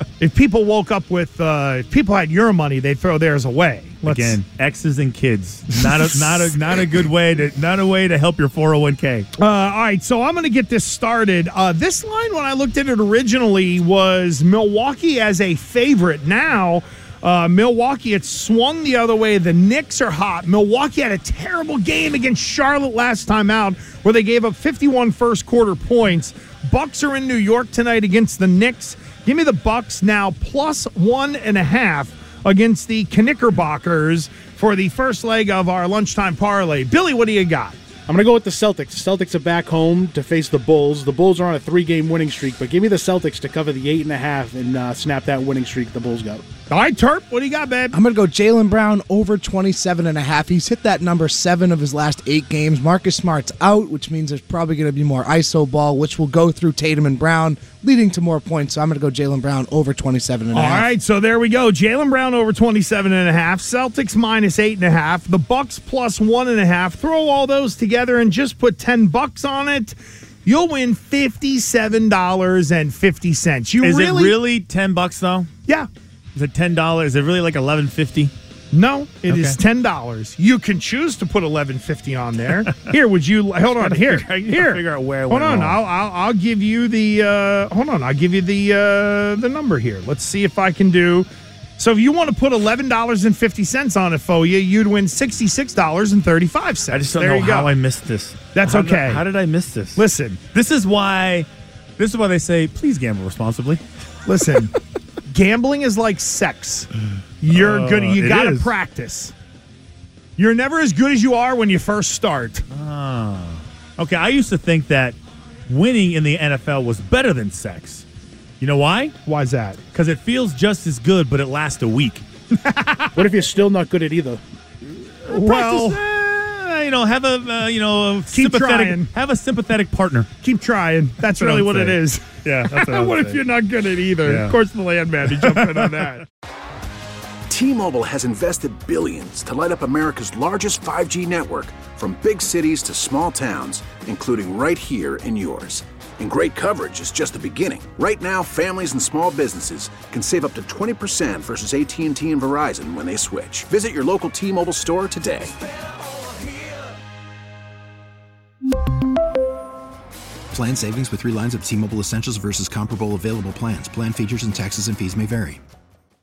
if people woke up with, uh, if people had your money, they'd throw theirs away. Let's- Again, exes and kids. Not a not a not a good way to not a way to help your 401k. Uh, all right, so I'm going to get this started. Uh, this line, when I looked at it originally, was Milwaukee as a favorite. Now, uh, Milwaukee, it swung the other way. The Knicks are hot. Milwaukee had a terrible game against Charlotte last time out, where they gave up 51 first quarter points. Bucks are in New York tonight against the Knicks. Give me the Bucks now plus one and a half against the Knickerbockers for the first leg of our lunchtime parlay. Billy, what do you got? I'm going to go with the Celtics. The Celtics are back home to face the Bulls. The Bulls are on a three game winning streak, but give me the Celtics to cover the eight and a half and uh, snap that winning streak the Bulls got. All right, Terp, what do you got, babe? I'm going to go Jaylen Brown over 27 and a half. He's hit that number seven of his last eight games. Marcus Smart's out, which means there's probably going to be more ISO ball, which will go through Tatum and Brown, leading to more points. So I'm going to go Jaylen Brown over 27 and a All half. All right, so there we go. Jaylen Brown over 27 and a half. Celtics minus eight and a half. The Bucks plus one and a half. Throw all those together and just put 10 bucks on it. You'll win $57.50. You Is really, it really ten bucks though? Yeah. Is it ten dollars? Is it really like eleven fifty? No, it is Okay. ten dollars. You can choose to put eleven fifty on there. Here, would you hold on? Here, figure- here. figure out where Hold on. I'll, I'll I'll give you the uh, hold on. I'll give you the uh, the number here. Let's see if I can do. So if you want to put eleven dollars and fifty cents on it for you, you'd win sixty six dollars and thirty five cents. I just don't there know go. how I missed this. That's How did I- okay. how did I miss this? Listen, This is why. This is why they say please gamble responsibly. listen. gambling is like sex. You're Uh, good. You got to practice. You're never as good as you are when you first start. Okay, I used to think that winning in the NFL was better than sex. You know why? Why's that? Because it feels just as good, but it lasts a week. What if you're still not good at either? Well, Practice, uh, you know, have a uh, you know a Keep sympathetic trying. have a sympathetic partner. keep trying. That's what really I'm what it is. Yeah, that's what, what if you're not good at either? Yeah. Of course, the landman to jump in on that. T-Mobile has invested billions to light up America's largest 5G network from big cities to small towns, including right here in yours. And great coverage is just the beginning. Right now, families and small businesses can save up to 20% versus AT&T and Verizon when they switch. Visit your local T-Mobile store today. Plan savings with three lines of T Mobile Essentials versus comparable available plans. Plan features and taxes and fees may vary.